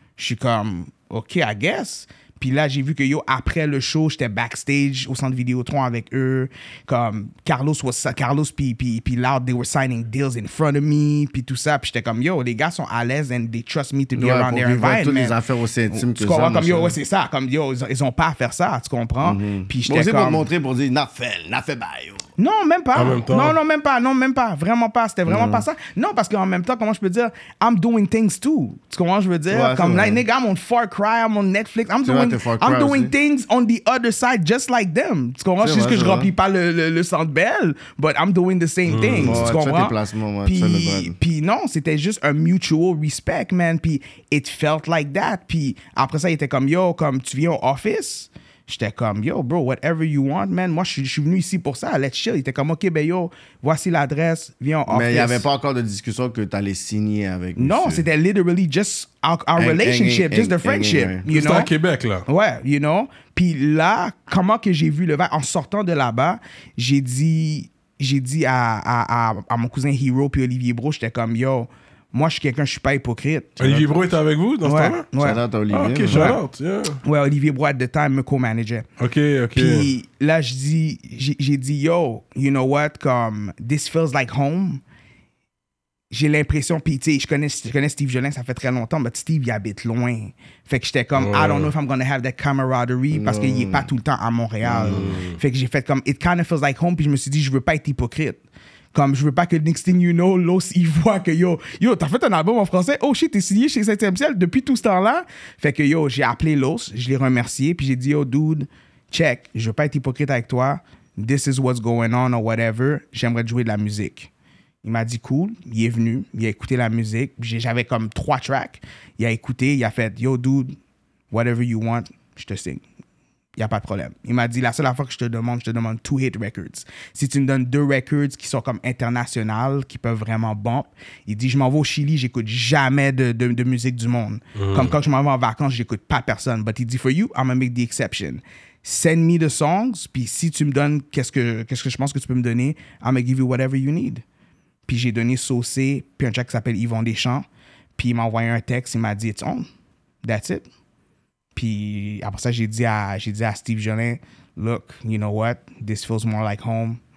Je suis comme, OK, I guess. Puis là, j'ai vu que yo, après le show, j'étais backstage au centre Vidéotron avec eux. Comme Carlos, was, Carlos puis, puis, puis Loud, they were signing deals in front of me, puis tout ça. Puis j'étais comme, yo, les gars sont à l'aise and they trust me to be Ouais, around pour their vivre toutes les environment. affaires aussi intimes que Tu comprends? ça, Comme, machin. yo, ouais, c'est ça. Comme, yo, ils ont, ils ont pas à faire ça, tu comprends? Puis Mhm. Moi j'étais aussi, pour te comme... montrer, pour dire, n'a fait, n'a fait oh." bail. yo. Non, même pas. En même temps. Non, non, même pas. Non, même pas. Vraiment pas. C'était vraiment Mm. pas ça. Non, parce qu'en même temps, comment je peux dire, I'm doing things too. Tu comprends, je veux dire? Ouais, Comme, c'est vrai. like, nigga, I'm on Far Cry, I'm on Netflix. I'm C'est vrai, doing, t'es Far I'm Cry doing aussi. things on the other side just like them. Tu comprends? C'est C'est juste vrai, que je c'est remplis pas le, le, le centre belle, but I'm doing the same things. Ouais, tu tu fais comprends? tes placements, ouais, tu fais le puis, bread. puis non, c'était juste un mutual respect, man. Puis it felt like that. Puis après ça, il était comme, yo, comme tu viens au office. J'étais comme, yo, bro, whatever you want, man. Moi, je suis- je suis venu ici pour ça. Let's chill. Il était comme, OK, ben yo, voici l'adresse. Viens au office. Mais il n'y avait pas encore de discussion que tu allais signer avec Non, monsieur. c'était literally just our, our Hang- relationship, hanging- just the hang- friendship, hanging, you C'était know? Oh, à Québec, là. Ouais, you know. Puis là, comment que j'ai vu le vent en sortant de là-bas, j'ai dit, j'ai dit à, à, à, à mon cousin Hero puis Olivier Bro, j'étais comme yo, moi je suis quelqu'un, je suis pas hypocrite. Olivier Bro était avec vous dans Ouais, ce temps-là? ouais. Shout out à Olivier, Ah, ok, man. shout out. Yeah. Ouais, Olivier Bro at the time me co-manageait. Ok, ok. Puis là, je dis, j'ai j'ai dit, yo, you know what, comme, this feels like home. J'ai l'impression, puis tu sais, je connais, je connais Steve Jolin, ça fait très longtemps, mais Steve, il habite loin. Fait que j'étais comme, I don't know if I'm gonna have that camaraderie parce qu'il est pas tout le temps à Montréal. Fait que j'ai fait comme, it kind of feels like home, puis je me suis dit, je veux pas être hypocrite. Comme, je veux pas que next thing you know, l'os, il voit que yo, yo, t'as fait un album en français, oh shit, t'es signé chez 7ème ciel depuis tout ce temps-là. Fait que yo, j'ai appelé l'os, je l'ai remercié, puis j'ai dit, yo, dude, check, je veux pas être hypocrite avec toi, this is what's going on or whatever, j'aimerais te jouer de la musique. Il m'a dit cool, il est venu, il a écouté la musique, J'ai- j'avais comme trois tracks, il a écouté, il a fait yo dude, whatever you want, je te signe. Il n'y a pas de problème. Il m'a dit, la seule fois que je te demande, je te demande two hit records. Si tu me donnes deux records qui sont comme internationales, qui peuvent vraiment bump, il dit, je m'en vais au Chili, j'écoute jamais de, de- de musique du monde. Comme quand je m'en vais en vacances, j'écoute pas personne. But il dit, for you, I'm gonna make the exception. Send me the songs, puis si tu me donnes qu'est-ce que, qu'est-ce que je pense que tu peux me donner, I'm gonna give you whatever you need. Puis j'ai donné Saucé, puis un track qui s'appelle Yvon Deschamps. Puis il m'a envoyé un texte, il m'a dit It's on. That's it. Puis après ça, j'ai dit à, j'ai dit à Steve Jolin Look, you know what? This feels more like home.